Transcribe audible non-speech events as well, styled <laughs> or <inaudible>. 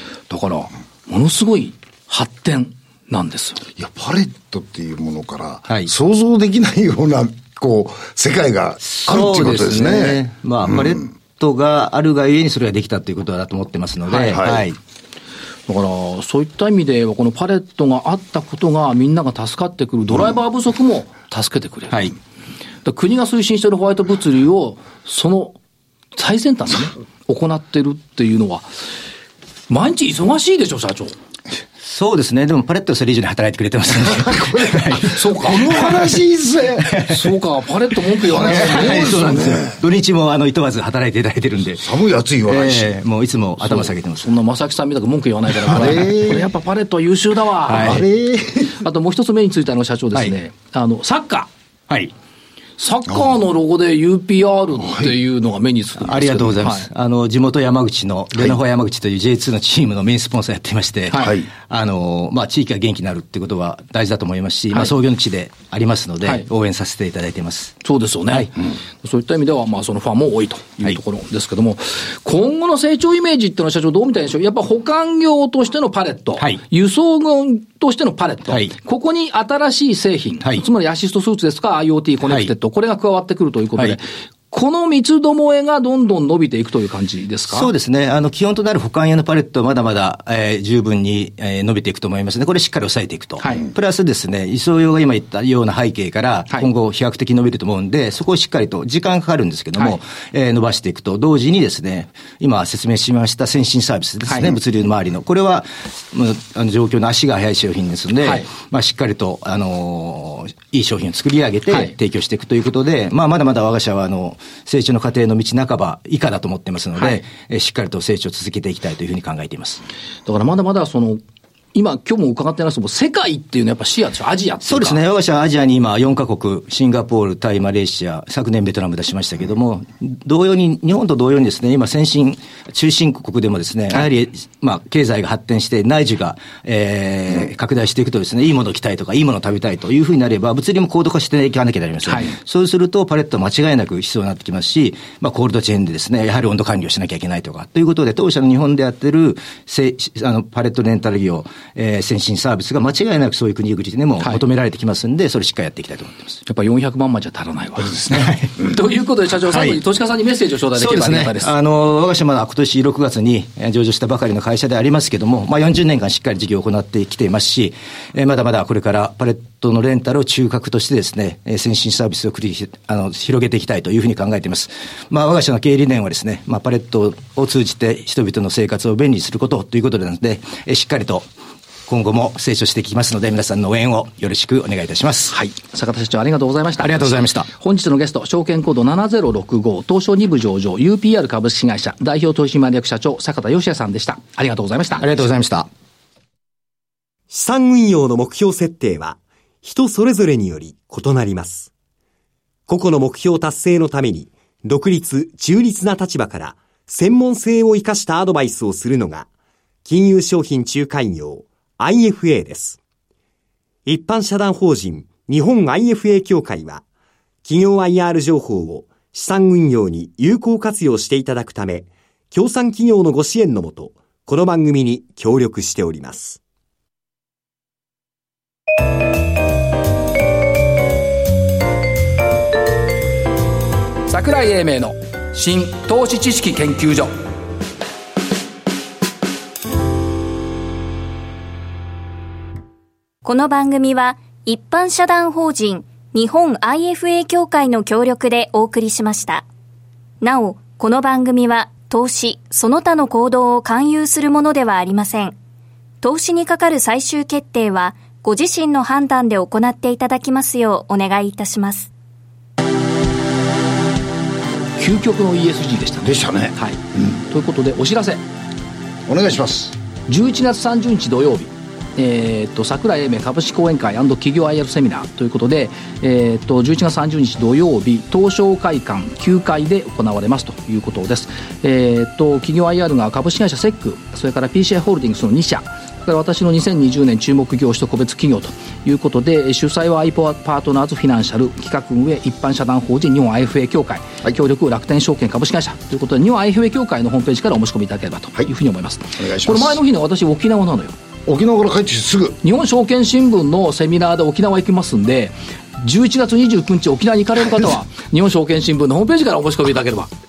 だから、ものすごい発展なんですよ。いや、パレットっていうものから、はい想像できないような、こう、世界があるっていうことですね。そうまあ、パレットがあるがゆえにそれができたということだと思ってますので、はいはいだから、そういった意味では、このパレットがあったことがみんなが助かってくる、ドライバー不足も助けてくれる。はいだから国が推進しているホワイト物流を、その最先端 <laughs> でね、行ってるっていうのは、毎日忙しいでしょ、社長。そうですね。でも、パレットはそれ以上に働いてくれてますのではいそう <laughs> か。この話いいっすね。そうか、パレット文句言わないですはね。い、 <laughs> そうなんですよ。土日も、あの、いとわず働いていただいてるんで、寒い暑い言わないし。ええもういつも頭下げてますそ。んな正木さんみたく文句言わないから、こあれれ、これやっぱパレットは優秀だわ。はいあれあともう一つ目についてあの社長ですね、はいあの、サッカー。はい。サッカーのロゴで UPR っていうのが目につくんですけどありがとうございます。はあの、地元山口の、レノファ山口という J2 のチームのメインスポンサーやっていまして、はいあの、まあ、地域が元気になるってことは大事だと思いますし、まはあ、い創業の地でありますので、はい応援させていただいています。そうですよね、うんそういった意味では、まあ、そのファンも多いというところですけども、今後の成長イメージっていうのは、社長、どうみたいでしょう、やっぱ保管業としてのパレット、はい輸送業としてのパレット、はいここに新しい製品、はいつまりアシストスーツですとか、IoT コネクテッド、これが加わってくるということで、はいこの三つどもえがどんどん伸びていくという感じですか。そうですね。あの、基本となる保管用のパレットはまだまだ、えー十分に、えー伸びていくと思いますね。これしっかり抑えていくと。はいプラスですね、輸送用が今言ったような背景から、はい今後飛躍的に伸びると思うんで、そこをしっかりと、時間かかるんですけども、はいえー伸ばしていくと、同時にですね、今説明しました先進サービスですね、はい物流の周りの。これは、もうあの、状況の足が速い商品ですので、はいまあ、しっかりと、あのーいい商品を作り上げて、はい提供していくということで、まあ、まだまだ我が社は、あの、成長の過程の道半ば以下だと思ってますので、はいえーしっかりと成長を続けていきたいというふうに考えています。だからまだまだその今、今日も伺ってないですけど、世界っていうのはやっぱ視野でしょ、アジアっていうかそうですね。。我が社はアジアに今4カ国、シンガポール、タイ、マレーシア、昨年ベトナム出しましたけども、同様に、日本と同様にですね、今先進、中心国でもですね、やはり、まあ、経済が発展して内需が、えー拡大していくとですね、いいものを着たいとか、いいものを食べたいというふうになれば、物流も高度化していかなきゃなりません。はいそうすると、パレットは間違いなく必要になってきますし、まあ、コールドチェーンでですね、やはり温度管理をしなきゃいけないとか、ということで、当社の日本でやってるせあのパレットレンタル業、えー先進サービスが間違いなくそういう国々でもはい求められてきますんで、それしっかりやっていきたいと思ってます。やっぱ400万までじゃ足らないわけですね。ということで、社長、最後に、はいとしかさんにメッセージを頂戴できればありがたいです。あの、我が社まだ今年6月にえー上場したばかりの会社でありますけども、まあ40年間しっかり事業を行ってきていますし、えーまだまだこれからパレットのレンタルを中核としてですね、えー先進サービスを繰りひあの広げていきたいというふうに考えています。まあ我が社の経営理念はですね、まあパレットを通じて人々の生活を便利にすることということなので、えーしっかりと今後も成長していきますので、皆さんの応援をよろしくお願いいたします。はい。坂田社長、ありがとうございました。ありがとうございました本日のゲスト、証券コード7065、東証2部上場、UPR 株式会社、代表取締役社長、坂田義也さんでした。ありがとうございました。ありがとうございました。資産運用の目標設定は人それぞれにより異なります。個々の目標達成のために独立、中立な立場から専門性を生かしたアドバイスをするのが金融商品仲介業 IFA です。一般社団法人日本 IFA 協会は企業 IR 情報を資産運用に有効活用していただくため、協賛企業のご支援のもと、この番組に協力しております。桜井英明の新投資知識研究所。この番組は一般社団法人日本 IFA 協会の協力でお送りしました。なお、この番組は投資、その他の行動を勧誘するものではありません。投資にかかる最終決定はご自身の判断で行っていただきますようお願いいたします。究極の ESG でしたね。でしたねはい。ということで、お知らせ。お願いします11月30日土曜日、えー、と桜井英明株式講演会企業 IR セミナーということで、えー、と11月30日土曜日東証会館9階で行われますということです、えー、と企業 IR が株式会社セックそれから PCI ホールディングスの2社それから私の2020年注目業種と個別企業ということで主催は i イポパートナーズフィナンシャル企画運営一般社団法人日本 IFA 協会、協力楽天証券株式会社ということで日本 IFA 協会のホームページからお申し込みいただければというふうに思います、お願いしこますれ前の日ね私沖縄なのよ沖縄から帰ってきてすぐ日本証券新聞のセミナーで沖縄行きますんで11月29日沖縄に行かれる方 <laughs> は日本証券新聞のホームページからお申し込みいただければ